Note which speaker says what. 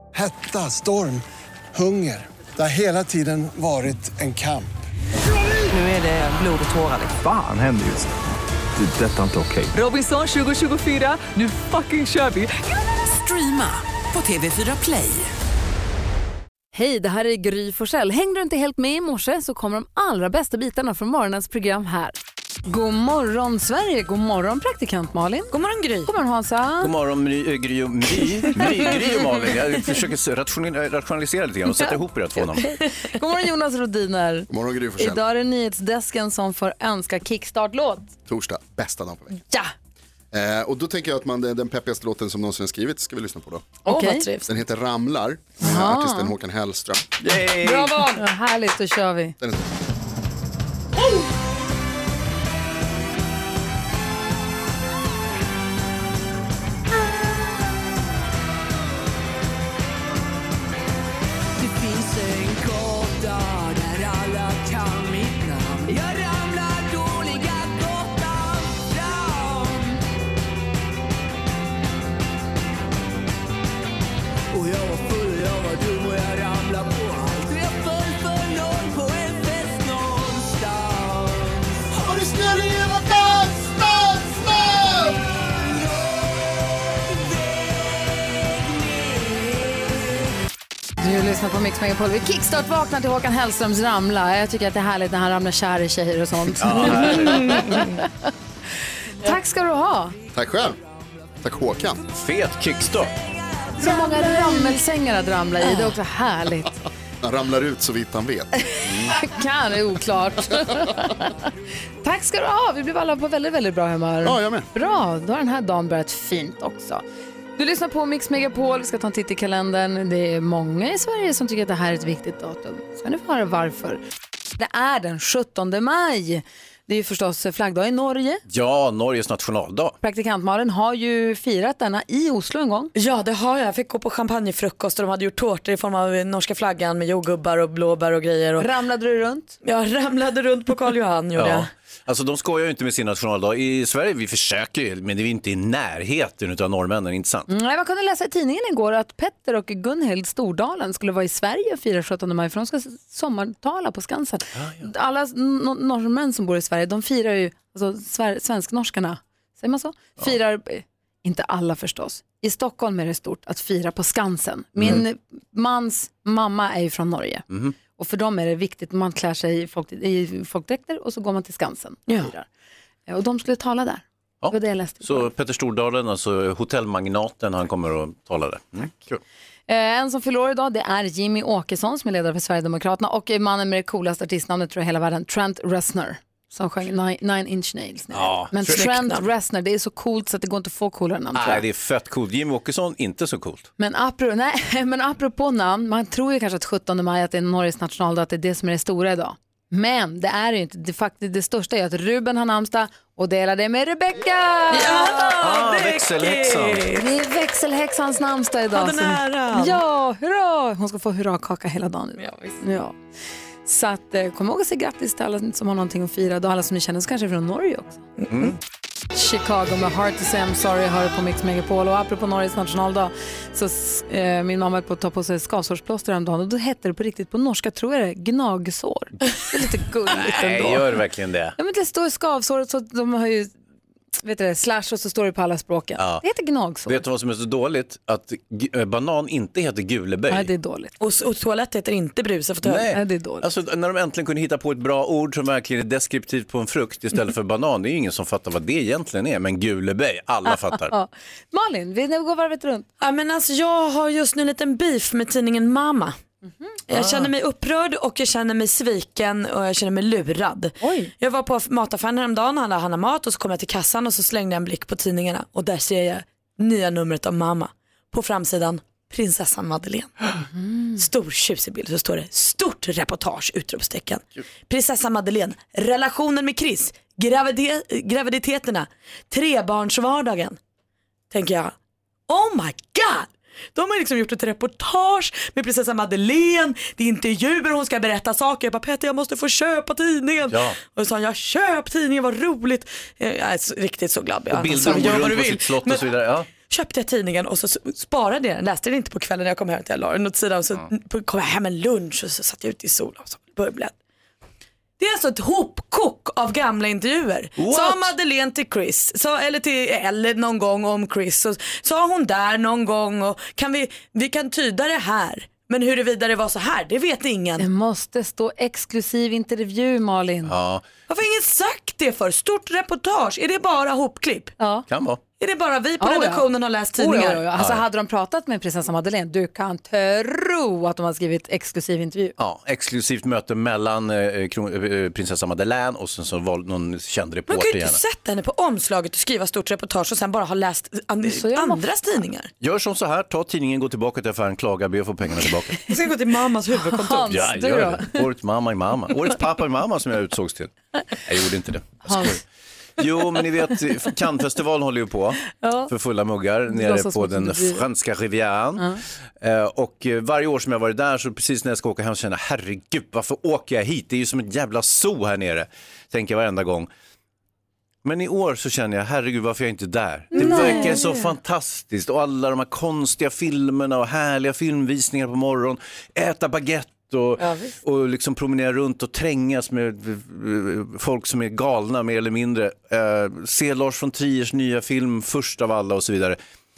Speaker 1: Hetta, storm, hunger. Det har hela tiden varit en kamp.
Speaker 2: Nu är det blod och tårar. liksom.
Speaker 3: Fan händer just nu. Det. är Detta är inte okej.
Speaker 2: Robinson 2024, nu fucking kör vi! Streama på TV4 Play.
Speaker 4: Hej, det här är Gry Forssell. Hängde du inte helt med i morse så kommer de allra bästa bitarna från morgonens program här. God morgon Sverige, god morgon praktikant Malin. God morgon Gry. God morgon Hansa.
Speaker 5: God morgon Mry, eh, Gry och Mry. Mry, Gry och Malin. Jag försöker s- rationi- rationalisera lite grann och sätta ihop era två namn.
Speaker 4: God morgon Jonas Rodiner.
Speaker 6: God morgon Gry Forssell.
Speaker 4: Idag är det nyhetsdesken som får önska kickstart-låt.
Speaker 6: Torsdag, bästa dagen på veckan.
Speaker 4: Ja!
Speaker 6: Eh, och då tänker jag att man, den den peppigaste låten som någonsin har skrivits ska vi lyssna på då.
Speaker 4: Okej.
Speaker 6: Den heter Ramlar, med artisten Håkan Hellström.
Speaker 5: Yay!
Speaker 4: Ja, härligt, då kör vi.
Speaker 6: Den är...
Speaker 7: Det finns en kort dag där alla kan mitt namn Jag ramlar dåliga gatan fram Och jag var full och jag var dum och jag ramlade på allt Och jag föll för någon på en fest någonstans Har du snurr i övat dans, dans, dans?
Speaker 4: Du lyssnar på Mix Megapol. Vi kickstart vaknar till Håkan Hellströms ramla. Jag tycker att det är härligt när han ramlar kär i tjejer och sånt. Tack ska du ha.
Speaker 6: Tack själv. Tack Håkan.
Speaker 5: Fet kickstart.
Speaker 4: Så många rammelsängar att ramla i. Det är också härligt.
Speaker 6: Han ramlar ut så vitt han vet.
Speaker 4: Kan, det är oklart. Tack ska du ha. Vi blev alla på väldigt, väldigt bra humör.
Speaker 6: Ja, jag med.
Speaker 4: Bra, då har den här dagen börjat fint också. Du lyssnar på Mix Megapol, vi ska ta en titt i kalendern. Det är många i Sverige som tycker att det här är ett viktigt datum. Ska ni få höra varför. Det är den 17 maj. Det är ju förstås flaggdag i Norge.
Speaker 5: Ja, Norges nationaldag.
Speaker 4: Praktikant Malin har ju firat denna i Oslo en gång.
Speaker 8: Ja det har jag. Jag fick gå på champagnefrukost och de hade gjort tårtor i form av eh, norska flaggan med jordgubbar och blåbär och grejer. Och
Speaker 4: Ramlade du runt?
Speaker 8: jag ramlade runt på Karl Johan gjorde jag.
Speaker 5: Ja. Alltså de skojar ju inte med sin nationaldag. I Sverige, vi försöker ju, men det är inte i närheten utav norrmännen, inte sant?
Speaker 4: Mm, Nej, man kunde läsa i tidningen igår att Petter och Gunhild Stordalen skulle vara i Sverige och fira 17 maj för de ska sommartala på Skansen. Alla s- no- norrmän som bor i Sverige, de firar ju, alltså sver- svensknorskarna, säger man så? Firar, eh, inte alla förstås. I Stockholm är det stort att fira på Skansen. Min mans mamma är ju från Norge. Och för dem är det viktigt, man klär sig i, folk, i folkdräkter och så går man till Skansen och firar. Eh, Och de skulle tala där.
Speaker 5: Ja.
Speaker 4: Det var det jag läste.
Speaker 5: Så Petter Stordalen, alltså hotellmagnaten, han kommer och talar där. Mm. Kul.
Speaker 4: Eh, En som fyller år idag det är Jimmy Åkesson som är ledare för Sverigedemokraterna och är mannen med det coolaste artistnamnet tror jag i hela världen, Trent Reznor. Som sjöng Nine, Nine Inch Nails. ni vet.
Speaker 5: Ja,
Speaker 4: Men
Speaker 5: snyggt
Speaker 4: Trent Reznor, det är så coolt så att det går inte att få coolare namn tror
Speaker 5: Nej,
Speaker 4: jag.
Speaker 5: det är fett coolt. Jimmy Åkesson, inte så coolt.
Speaker 4: Men, apro, nej, men apropå namn, man tror ju kanske att 17 maj att det är Norges nationaldag, att det är det som är det stora idag. Men det är det ju inte. Det, faktiskt, det största är att Ruben har namnsdag och delar det med Rebecca!
Speaker 5: Ah, växelhäxan.
Speaker 4: Det är växelhäxans namnsdag idag.
Speaker 8: den
Speaker 4: så-
Speaker 8: äran.
Speaker 4: Ja, hurra! Hon ska få hurrakaka hela dagen. Ja, ja. Så att, eh, kom ihåg att säga grattis till alla som har någonting att fira och alla som ni känner som kanske är från Norge också.
Speaker 5: Mm.
Speaker 4: Chicago med Heart to Say I'm Sorry hör på Mix Megapol och apropå Norges nationaldag så s- eh, min mamma höll på att ta på sig skavsårsplåster häromdagen och då hette det på riktigt på norska tror jag det gnagsår. Det är lite gulligt ändå.
Speaker 5: Nej, gör verkligen det?
Speaker 4: Ja, men det står skavsåret så att de har ju vet du, det, slash och så står det på alla språken. Det heter gnagsår.
Speaker 5: Vet du vad som är så dåligt? Att g- eh, banan inte heter guleböj.
Speaker 4: Nej, det är dåligt.
Speaker 8: Och, s- och toalett heter inte brusefåtölj.
Speaker 5: Nej.
Speaker 4: Nej, det är dåligt.
Speaker 5: Alltså när de äntligen kunde hitta på ett bra ord som verkligen är deskriptivt på en frukt istället för banan. Det är ju ingen som fattar vad det egentligen är, men guleböj, alla fattar.
Speaker 4: Ja. Malin, vi nu går varvet runt.
Speaker 8: Ja, men alltså, jag har just nu en liten beef med tidningen Mama. Jag känner mig upprörd och jag känner mig sviken och jag känner mig lurad.
Speaker 4: Oj.
Speaker 8: Jag var på mataffären häromdagen, handlade handlade mat och så kom jag till kassan och så slängde jag en blick på tidningarna och där ser jag nya numret av Mamma. På framsidan prinsessan Madeleine. Stor tjusig bild så står det stort reportage utropstecken. Prinsessa Madeleine, relationen med Chris, gravide- graviditeterna, trebarnsvardagen. Tänker jag, Oh my god! De har liksom gjort ett reportage med prinsessa Madeleine, det är intervjuer, hon ska berätta saker. Jag bara Petter jag måste få köpa tidningen.
Speaker 5: Ja.
Speaker 8: Och så sa han, jag köp tidningen, vad roligt. Eh, Jag är så- riktigt så glad. Jag
Speaker 5: Bilder
Speaker 8: sa,
Speaker 5: hon
Speaker 8: gör
Speaker 5: går
Speaker 8: vad
Speaker 4: Alltså,
Speaker 8: du
Speaker 5: runt på
Speaker 8: vill.
Speaker 5: sitt slott
Speaker 8: Men-
Speaker 5: och så vidare. Ja.
Speaker 8: köpte jag tidningen och så s- sparade jag den, läste den inte på kvällen när jag kom hem till jag la den åt sidan och så på- kom jag hem en lunch och så satt jag ute i solen och så bubblade. Det är alltså ett hopkok av gamla intervjuer. Sa Madeleine till Chris, sa, eller till Elle någon gång om Chris, och, sa hon där någon gång och kan vi, vi kan tyda det här. Men huruvida det var så här, det vet ingen.
Speaker 4: Det måste stå exklusiv intervju, Malin. Ja.
Speaker 8: Varför har ingen sagt det för? Stort reportage, är det bara hopklipp?
Speaker 5: Kan vara.
Speaker 8: Är det bara vi på
Speaker 4: Oh, ja.
Speaker 8: redaktionen har läst
Speaker 4: Oh,
Speaker 8: tidningar?
Speaker 4: ja, ja. Alltså, hade de pratat med prinsessan Madeleine, du kan tro att de har skrivit exklusiv intervju.
Speaker 5: Ja, exklusivt möte mellan eh, kron- eh, prinsessa Madeleine och sen så var någon känd
Speaker 8: Man kan
Speaker 5: reporter
Speaker 8: ju inte
Speaker 5: gärna.
Speaker 8: sätta henne på omslaget och skriva stort reportage och sen bara ha läst an-
Speaker 4: Så gör man
Speaker 8: andras tidningar.
Speaker 5: Gör som så här, ta tidningen, gå tillbaka till affären, klaga, be att få pengarna tillbaka.
Speaker 8: Jag ska gå till mammas huvudkontor.
Speaker 4: Hans, du
Speaker 5: gör
Speaker 4: då?
Speaker 5: det. Årets mamma i mamma. Årets pappa i mamma som jag utsågs till. Jag gjorde inte det. Jag skojar.
Speaker 4: Hans.
Speaker 5: Jo, men ni vet, Cannesfestivalen håller ju på för fulla muggar nere
Speaker 4: låtsas som
Speaker 5: på
Speaker 4: att du
Speaker 5: den
Speaker 4: bryr dig.
Speaker 5: franska rivieran. Eh, och eh, varje år som jag varit där så precis när jag ska åka hem så känner jag, herregud, varför åker jag hit? Det är ju som ett jävla zoo här nere, tänker jag varenda gång. Men i år så känner jag, herregud varför är jag inte där? Det verkar så fantastiskt och alla de här konstiga filmerna och härliga filmvisningar på morgonen, äta baguette och, och liksom promenera runt och trängas med eh, folk som är galna mer eller mindre. Eh, se Lars von Triers nya film först av alla och så vidare.